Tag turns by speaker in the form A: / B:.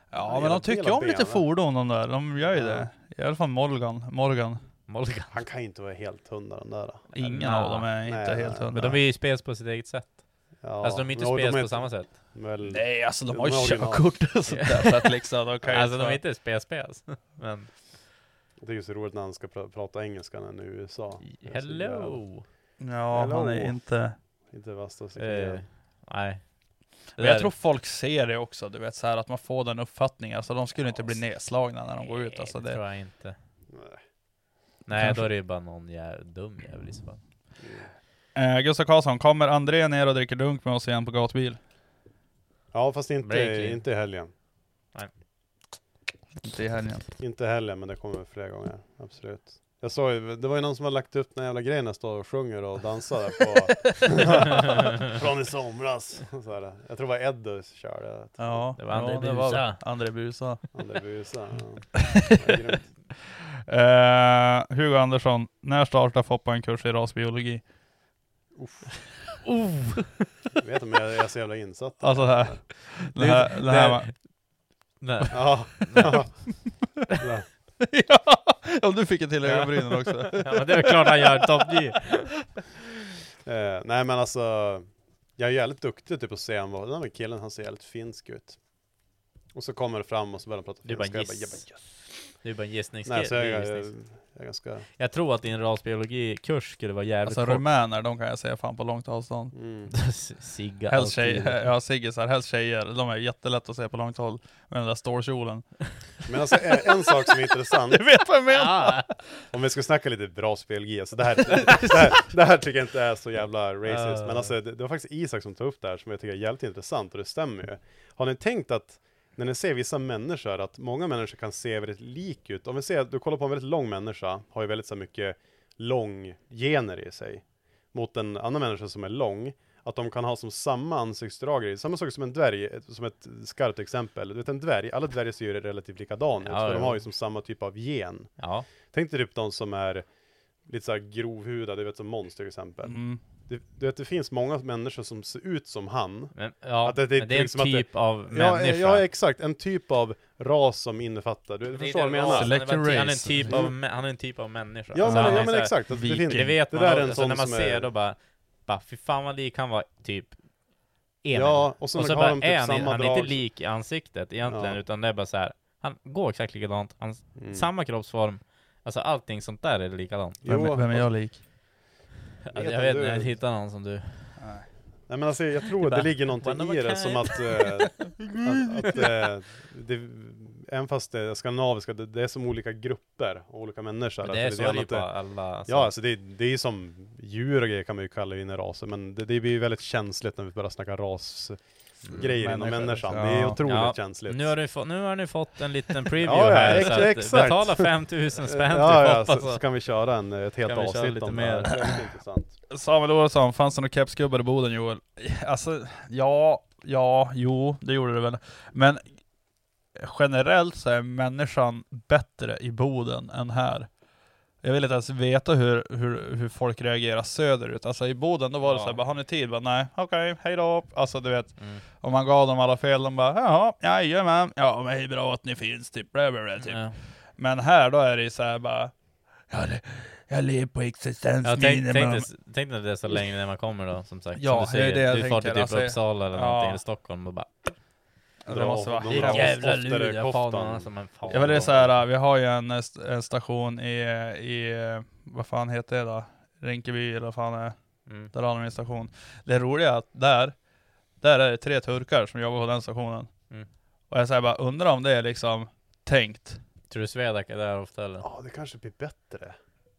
A: Ja,
B: men
A: hela
B: de tycker
A: delen
B: om lite
A: BMW.
B: fordon de där, de gör ju
A: Ja.
B: det. I alla fall Morgan. Morgan.
C: Molga.
A: Han kan ju inte vara helt hundra den där.
B: Ingen
C: Nej.
B: av dem är inte
A: Nej,
B: helt
A: nej.
B: hundra.
C: Men de är ju spes på sitt eget sätt.
A: Ja,
C: alltså de är inte
A: men- och
C: spes
A: är
C: på samma sätt.
A: Väl,
B: Nej alltså de
A: De
B: har ju
A: är original.
B: körkort och sånt där. Så att liksom, de kan ju
C: Alltså de är
B: inte-
C: inte spes-spes. Men
A: jag tycker det är så roligt när han ska pra- prata engelska när han är i USA. Det är så jävla-
C: hello!
B: Ja han är
A: Hello.
B: inte...
A: Inte värsta
C: Eh,
A: sekreteraren.
C: nej.
B: Men jag tror folk ser det också, du vet så här att man får den uppfattningen. Alltså de skulle inte bli nedslagna när de går ut. Alltså,
C: det
B: det...
C: tror jag inte.
A: Nej.
C: Nej,
B: Kanske.
C: då är det ju bara någon jävla dum jävel i så fall.
B: eh, Gustav Karlsson, kommer André ner och dricker dunk med oss igen på gatbil?
A: Ja fast inte,
C: Breaking.
A: inte i helgen.
B: Inte i helgen.
A: Inte i helgen men det kommer flera gånger. Absolut. Jag såg ju, det var ju någon som har lagt upp den jävla grejen när står och sjunger och dansar där på Från i somras. Så här. Jag tror det var Eddus som körde.
B: Ja,
C: Det var André
B: ja,
C: Busa.
B: André Busa.
A: Han där busar. Ja. Ja, grymt.
B: Eh, Hugo Andersson, när startar Foppa en kurs i rasbiologi?
A: Jag vet inte men jag jag är så jävla insatt. där.
B: Alltså det här, det här, det här var...
C: Nej.
A: Ja. Ja.
B: ja, om du fick ett till ögonbrynen också.
C: Ja, men det är klart han gör Top G.
A: Eh, nej men alltså. Jag är jävligt duktig typ att se honom. Den här killen han ser jävligt finsk ut. Och så kommer det fram och så börjar de prata
C: Det är bara en
A: finska. Jag jag
C: giss. Det är bara en gissningsgrej.
A: Nej, så jag,
C: Det är
A: jag,
C: gissnings-
A: jag, är ganska...
C: Jag tror att din rasbiologikurs skulle vara jävligt
B: Alltså
C: kort.
B: rumäner, de kan jag säga fan på långt avstånd.
A: Mm.
C: Sigga
B: Helst
C: alltid.
B: tjejer, ja siggisar, helst tjejer. De är jättelätt att se på långt håll. Med den där stålkjolen.
A: Men alltså en, en sak som är intressant,
B: Du vet vad jag menar?
C: Ja.
A: om vi ska snacka lite bra spelgi, alltså det här, det, här, det här tycker jag inte är så jävla racist, men alltså det, det var faktiskt Isak som tog upp det här som jag tycker är jävligt intressant, och det stämmer ju. Har ni tänkt att när ni ser vissa människor, att många människor kan se väldigt lik ut. Om vi ser att du kollar på en väldigt lång människa, har ju väldigt så här mycket lång gener i sig. Mot en annan människa som är lång, att de kan ha som samma ansiktsdrag, i- samma sak som en dvärg, ett- som ett skarpt exempel. Du vet en dvärg, alla dvärgar ser ju relativt likadana ut,
C: Ja,
A: för de
C: ja.
A: har ju som samma typ av gen.
C: Ja.
A: Tänk dig typ de som är lite såhär grovhudade, du vet som Måns till exempel.
B: Mm.
A: Du, du vet, det finns många människor som ser ut som han.
C: Men, ja,
A: Att det-
C: det,
A: det-
C: men det är en
A: liksom att det-
C: typ av
A: Ja,
C: människa.
A: eh, ja, exakt. En typ av ras som innefattar, du, du
C: Det är
A: förstår vad jag
C: inte en ras,
A: menar?
B: Select
C: han är bara-
B: race.
C: Han är en typ av, mä- han är en typ av människa.
A: Ja,
C: Alltså,
A: men,
C: han är
A: ja, men
C: så här-
A: exakt. Att det,
B: viking.
A: finns,
C: Det vet
A: det
C: man.
A: där
C: då.
A: är en
C: alltså,
A: sån
C: när man
A: som
C: ser
A: är...
C: då bara, bara, fy fan vad lik han var typ Emil.
A: Ja, och sen
C: och så
A: har
C: bara
A: de typ
C: är han,
A: samma
C: han är
A: drag.
C: inte lik i ansiktet egentligen,
A: Ja.
C: utan det är bara så här. han går exakt likadant, han,
A: Mm.
C: samma kroppsform, alltså allting sånt där är likadant.
B: Vem,
A: Jo,
B: vem är jag lik?
C: Alltså,
A: vet
C: jag
A: inte,
C: vet
A: du-
C: inte, jag hittar någon som du.
A: Nej men alltså jag tror att det
C: Typ Bara,
A: ligger någonting
C: one of
A: i
C: a
A: det
C: kind.
A: som att, eh, att, att eh, det, även fast det är skandinaviska, det, det är som olika grupper och olika människor.
C: Men det är
A: Alltså,
C: så
A: det är
C: det är ju
A: lite-
C: på alla. Alltså.
A: Ja, alltså det, det är ju som djur och grejer kan man ju kalla in i raser, men det, det blir ju väldigt känsligt när vi börjar snacka rasgrejer inom
B: Människor.
A: människan. Det är
B: Ja.
A: otroligt
C: liksom. Ja,
A: känsligt.
C: Nu har, du fått, nu har ni fått en liten preview
A: Ja, ja,
C: här,
A: ex-
C: så att
A: exakt.
C: betala 5000 spänn till
A: ja, ja, alltså,
C: Foppa,
A: så,
C: så-
A: så kan vi köra en, ett helt
C: Kan alltså. vi köra
A: avsnitt
C: lite
A: om det här.
C: mer?
A: Det är väldigt intressant.
B: Samuel Oredsson, fanns det några kepsgubbar i Boden Joel? Alltså, ja, ja, jo, det gjorde det väl. Men generellt så är människan bättre i Boden än här. Jag vill inte ens veta hur, hur, hur folk reagerar söderut. Alltså i Boden, då var det
C: Ja.
B: så här, bara, har ni tid? Bara, Nej, okej, hej då. Alltså du vet,
C: Mm.
B: om man gav dem alla fel, de bara, jaha, jajamän, ja men det är bra att ni finns, typ, bla, bla, bla, typ.
C: Ja.
B: Men här då är det ju så här bara, jag, le- jag lever på
C: Ja, tänk, tänk,
B: existensminimum.
C: dig, tänk dig det så länge när man kommer då, som sagt.
B: Ja,
C: som
B: det
C: du
B: är
C: säger,
B: det jag
C: du får till
B: tänker,
C: typ
B: alltså-
C: Uppsala eller
B: ja.
C: någonting, eller Stockholm och bara
B: Det måste vara
A: Dra-
B: helt
A: dra
C: Jävla
A: oftare
C: lur, jag
A: koftan.
C: fan alltså, men fan.
B: Ja men det är så här, vi har ju en, eh, st- en station i, i, eh, vad fan heter det då? Rinkeby eller vad fan är det?
C: Mm.
B: Där har de en station. Det roliga är att där, där är det tre turkar som jobbar på den stationen.
C: Mm.
B: Och jag säger bara, undrar om det är liksom tänkt.
C: Tror du Swedac är där ofta eller?
A: Ja, det kanske blir bättre.